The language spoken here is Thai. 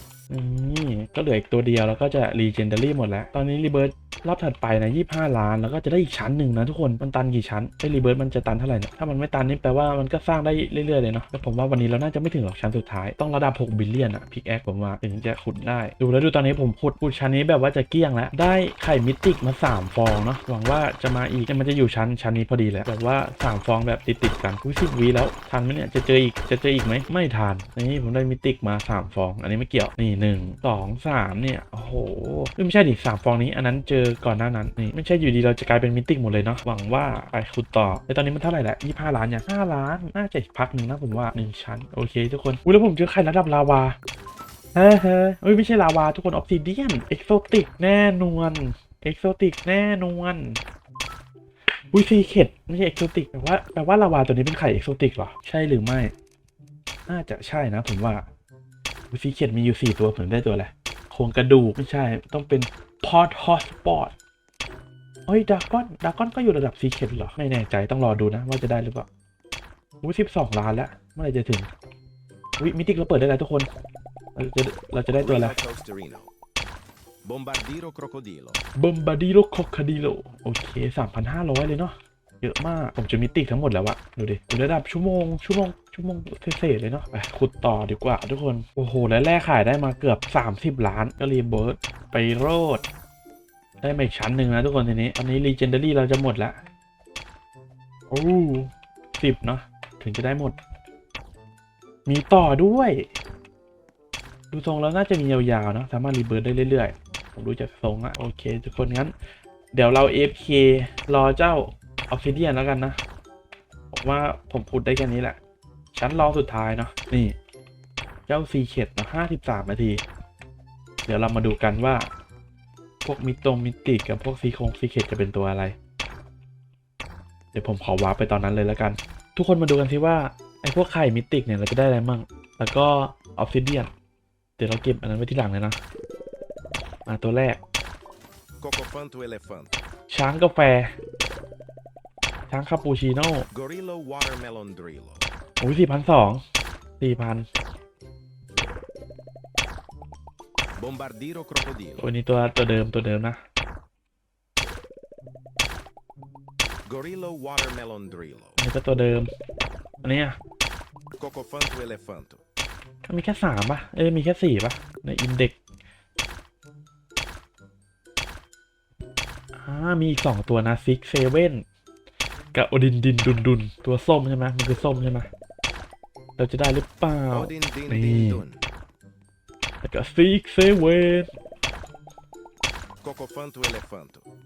นี่ก็เหลืออีกตัวเดียวแล้วก็จะรีเจนเดอรี่หมดแล้ว ตอนนี้รีเบิร์ รอบถัดไปนะ25ล้าน แล้วก็จะได้อีกชั้นหนึ่งนะทุกคน มันตันกี่ชั้นไอ้รีเบิร์มันจะตันเท่าไหร่เนี่ย ถ้ามันไม่ตันนี่แปลว่ามันก็สร้างได้เรื่อยๆเลยเนาะแล้วผมว่าวันนี้เราน่าจะไม่ถึงหรอกชั้นสุดท้าย ต้องระดับ6บิลเลียนอะพิกแอคผมว่าถึงจะขุดได้ ดูแล้วดูตอนนี้ผมขุดขุดชั้นนี้แบบว่าจะเกลี้ยงแล้ว ได้ไข่มิติกมา 3 ฟองเนาะ หวังว่าจะมาอีกเนี่ยมันจะอยู่ชั้นชั้นนี้พอดีแหละแบบว่า 3 ฟองแบบติดๆกันอุ้ยสิบวีแล้ว ทันไหมเนี่ย จะเจออีก จะเจออีกไหม ไม่ทัน นี่ผมได้มิติกมา 3 ฟอง อันนี้ไม่เกี่ยว นี่หนึ่งสองสามเนี่ย โอ้โห ไม่ใช่ดิสามฟองนี้ อันนั้นเจอก่อนหน้านั้นนี่ไม่ใช่อยู่ดีเราจะกลายเป็นมิติหมดเลยเนาะหวังว่าไปขุดต่อแต่ตอนนี้มันเท่าไหร่แหละยี่ห้าล้านเนี่ยห้าล้านน่าจะอีกพักหนึ่งนะผมว่าหนึ่งชั้นโอเคทุกคนอุ้ยแล้วผมเจอไข่ระดับลาวาเฮ้ยเฮ้ยเอ้ยไม่ใช่ลาวาทุกคนออฟซิเดียนเอกโซติกแน่นอนเอกโซติกแน่นอนอุ้ยซีเค็ดไม่ใช่เอกโซติกแปลว่าแปลว่าลาวาตัวนี้เป็นไข่เอกโซติกเหรอ ใช่หรือไม่ น่าจะใช่นะผมว่าอุ้ยซีเค็ดมีอยู่สี่ตัวผมได้ตัวอะไรโครงกระดูกไม่ใช่ต้องเป็น พอ t ฮอสปอร์ตเฮ้ยดากอนดากอนก็อยู่ระดับซีเค็ดเหรอ ไม่แน่ใจต้องรอดูนะ ว่าจะได้หรือเปล่าอุ้ยสิบสองล้านแล้ว เมื่อไหรจะถึงอุ้ยมิติกเราเปิดได้แล้วทุกคน เราจะเราจะได้ตัวอะไร Riva Toasterino. Bombardiro crocodilo. บ o มบาดิโลคอคาดิโลโอเคสามพันห้าร้อยเลยเนาะ เยอะมาก ผมจะมิติกทั้งหมดแล้วอะดูดิอยู่ระดับชั่วโมงชั่วโมง ชั่วโมงเศษเลยเนาะไปขุดต่อดีกว่าทุกคน โอ้โห และแรกขายได้มาเกือบ 30 ล้านก็รีเบิร์ดไปโรด ได้มาอีกชั้นหนึ่งนะทุกคนทีนี้ตอนนี้ Legendary เราจะหมดล้วโอ้สิบเนาะถึงจะได้หมด มีต่อด้วย ดูทรงแล้วน่าจะมียาวๆเนะสามารถรีเบิร์ดได้เรื่อยๆ ผมดูจากทรงอะโอเค ทุกคนงั้น เดี๋ยวเรา AFK รอเจ้าออ s ซิเดียนแล้วกันนะผมว่าผมพูดได้แค่นี้แหละ ชั้นรองสุดท้ายเนาะนี่ เจ้าซีเข็ดเนาะห้าสิบสามนาที เดี๋ยวเรามาดูกันว่า พวกมิตรงมิติกกับพวกซีโคงซีเข็ดจะเป็นตัวอะไร เดี๋ยวผมขอวาร์ปไปตอนนั้นเลยแล้วกัน ทุกคนมาดูกันสิว่า ไอ้พวกไข่มิติกเนี่ยเราจะได้อะไรมั่ง แล้วก็ออ s ซิเดียนเดี๋ยวเราเก็บอันนั้นไว้ที่หลังเลยนะมาตัวแรก Cocofanto elefanto. ช้างกาแฟ ช้างคาปูชิโน่ Gorillo watermelon drillo. โอ้ยสี่พันสองสี่พัน Bombardiro crocodilo. โอ้ยนี่ตัวตัวเดิมตัวเดิมนะ Gorillo watermelon drillo. อันนี้ก็ตัวเดิม อันนี้อะ Cocofanto elefanto. ก็มีแค่สามป่ะ เอ้ยมีแค่สี่ป่ะ ในอินเด็กอ่ามีอีกสองตัวนะซิกเซเว่นกับโอดินดินดุนดุนตัวส้มใช่ไหมมันคือส้มใช่ไหม เราจะได้หรือเปล่า Odin din Ni. din dun. แล้วก็ซิกเซเว่น Cocofanto elefanto.